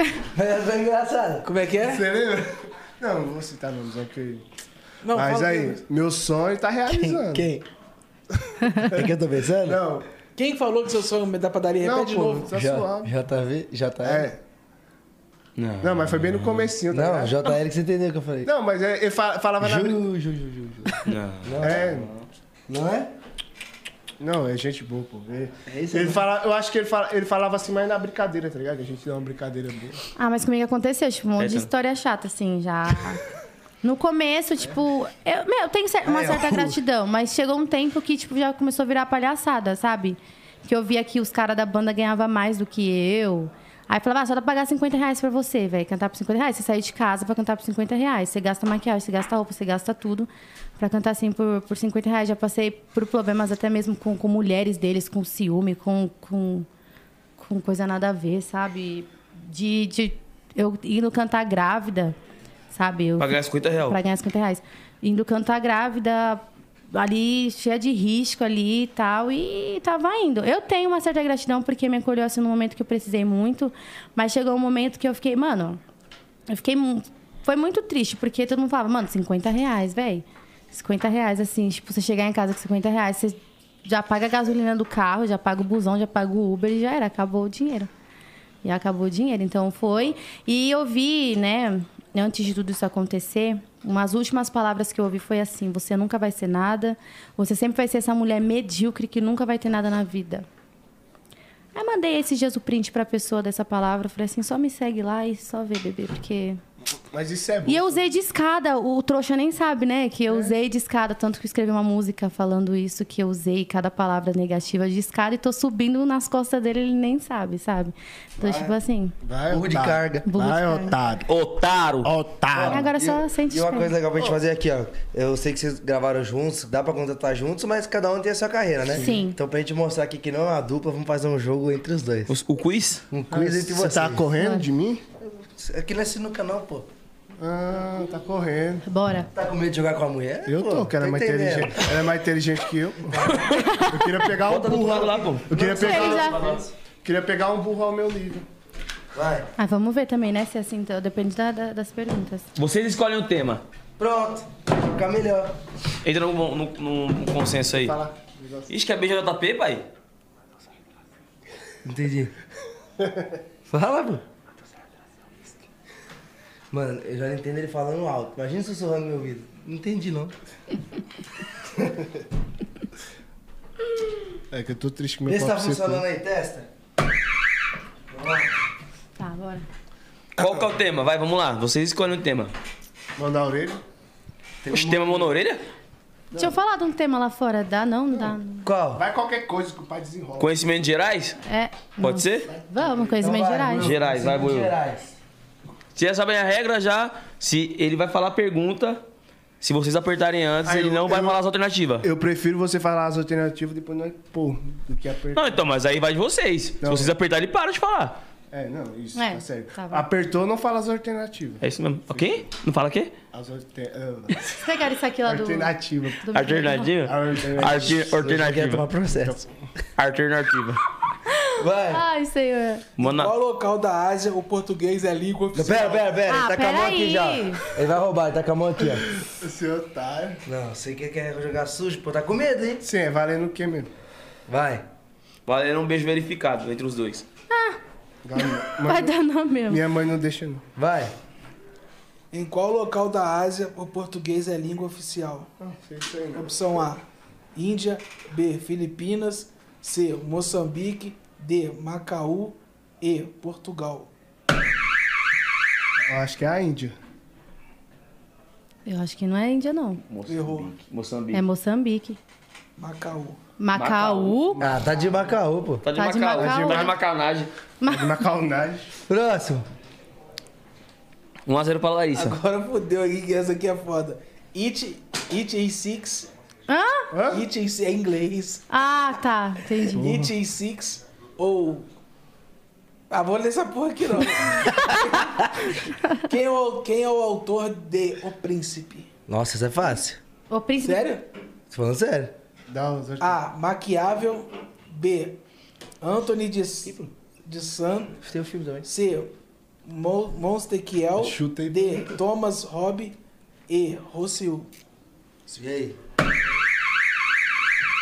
Mas foi engraçado. Como é que é? Você lembra? Não, não vou citar nomes, ok. Não, Mas fala é. aí, Quem, meu sonho tá realizando. Quem? Quem que eu tô pensando? Não, quem falou que seu sonho da padaria? não, Repete de pô, novo. tá suave. JV? JL? É. Não. Não, mas foi bem no comecinho, tá Não, ligado? JL que você entendeu o que eu falei. Não, mas é- ele fa- falava na brin- Ju, ju, ju, ju, ju. É, Não é? não, é gente boa, pô. Ele, É isso ele aí. fala, eu acho que ele, fala- ele falava assim, mas na brincadeira, tá ligado? A gente deu uma brincadeira boa. Ah, mas comigo aconteceu, tipo, um monte de Essa. história chata, assim, já. No começo, tipo, eu, meu, eu tenho cer- uma certa gratidão, mas chegou um tempo que, tipo, já começou a virar palhaçada, sabe? Que eu via que os caras da banda ganhavam mais do que eu. Aí eu falava, ah, só dá pra pagar 50 reais pra você, velho. Cantar por 50 reais. Você sair de casa pra cantar por 50 reais. Você gasta maquiagem, você gasta roupa, você gasta tudo pra cantar assim por, por 50 reais. Já passei por problemas até mesmo com, com mulheres deles, com ciúme, com- com com coisa nada a ver, sabe? De, de eu indo cantar grávida, sabe? Eu, Pagar 50 real. pra ganhar 50 reais. Indo cantar grávida, ali, cheia de risco ali e tal, e tava indo. Eu tenho uma certa gratidão porque me acolheu assim no momento que eu precisei muito, mas chegou um momento que eu fiquei, mano, eu fiquei. mu- Foi muito triste, porque todo mundo falava, mano, 50 reais, velho. 50 reais, assim, tipo, você chegar em casa com 50 reais, você já paga a gasolina do carro, já paga o busão, já paga o Uber e já era, acabou o dinheiro. E acabou o dinheiro, então foi. E eu vi, né, antes de tudo isso acontecer, umas últimas palavras que eu ouvi foi assim: você nunca vai ser nada, você sempre vai ser essa mulher medíocre que nunca vai ter nada na vida. Aí mandei esses dias o print pra pessoa dessa palavra, falei assim: só me segue lá e só vê, bebê, porque Mas isso é bom. e eu usei de escada, o trouxa nem sabe, né? Que eu usei de escada, tanto que eu escrevi uma música falando isso, que eu usei cada palavra negativa de escada e tô subindo nas costas dele, ele nem sabe, sabe? Então, tipo assim. Vai, Burro de otário. carga. burro Vai, de otário. Otaro. Otário. Agora só sente E uma espera. coisa legal pra gente fazer aqui, ó. Eu sei que vocês gravaram juntos, dá pra contratar juntos, mas cada um tem a sua carreira, né? Sim. Então pra gente mostrar aqui que não é uma dupla, vamos fazer um jogo entre os dois. Os- O quiz? Um quiz entre Você vocês. tá correndo de mim? Aqui não é sinuca não, pô. Ah, tá correndo. Bora. Tá com medo de jogar com a mulher? Eu tô, que ela é mais entendendo. inteligente. Ela é mais inteligente que eu. pô. Eu queria pegar um Bota do outro lado burro. lá, pô. Eu queria Ele pegar, já... queria pegar um burro ao meu nível. Vai. Ah, vamos ver também, né? Se é assim, então, depende da- da- das perguntas. Vocês escolhem o tema. Pronto. Vai ficar melhor. Entra num, num- num- num consenso aí. Fala. Ixi, que é BJP, pai? Entendi. Fala, pô. Mano, eu já entendo ele falando alto. Imagina sussurrando no meu ouvido. Não entendi, não. É que eu tô triste com meu Vê se tá copo secou. é. funcionando aí, testa. Tá, bora. Qual que é o tema? Vai, vamos lá. Vocês escolhem o tema. Mandar a orelha. Oxe, tema mão na orelha? Tinha eu falado um tema lá fora. Dá? Não, não dá. Qual? Vai qualquer coisa que o pai desenrola. Conhecimento de gerais? É. Pode não. ser? Vamos, Então coisas meio gerais. Gerais, vai, Buiu. Gerais. Vocês já sabem a regra já. Se ele vai falar a pergunta, Se vocês apertarem antes, Aí ele eu- não vai eu- falar as alternativas. Eu prefiro você falar as alternativas depois nós pôr do que apertar. Não, então, mas aí vai de vocês. Se Não. vocês apertarem, ele para de falar. É, não, isso, É, tá sério. tá bom. Apertou, não fala as alternativas. É isso mesmo. Ok? Não fala o quê? As alter... ah, Vocês pegaram isso aqui lá Tá do... alternativas. do- Alternativa? Alter- Quer tomar Alternativa. processo. Alternativa. Vai. Ai, senhor. Mano, Qual local da Ásia o português é língua Não, Pera, oficial? pera, pera. Ah, ele tá com a mão pera aqui aí. já. Ele vai roubar, ele tá com a mão aqui, ó. Seu otário. Não, sei que quer jogar sujo, pô. Tá com medo, hein? Sim, é valendo o quê mesmo? Vai. valendo um beijo verificado entre os dois. Galera, Vai mãe- dar não mesmo. Minha mãe não deixa, não. Vai. Em qual local da Ásia o português é língua oficial? Opção A: Índia, B: Filipinas, C: Moçambique, D: Macau, E: Portugal. Eu acho que é a Índia. Eu acho que não é Índia, não. Errou. Moçambique. É Moçambique. Macau. Macau. Ah, tá de Macaú, pô. Tá de Tá de Macau. Macau, Tá né? de macanagem. Na calnagem. Próximo. 1x0 pra Larissa. Agora fodeu aqui, que essa aqui é foda. It, it is six. Hã? It is é inglês. Ah, tá. Entendi. It is six ou. Ah, vou ler essa porra aqui não. quem, é o, quem é o autor de O Príncipe? Nossa, isso é fácil. O príncipe... Sério? Tô falando sério. Dá as alternativas. A. Maquiável. B. Anthony de, de San. Tem o filme também. C. Mo, Monstequiel. Chuta aí. D. Thomas Hobbes. E. Rossiu. E aí?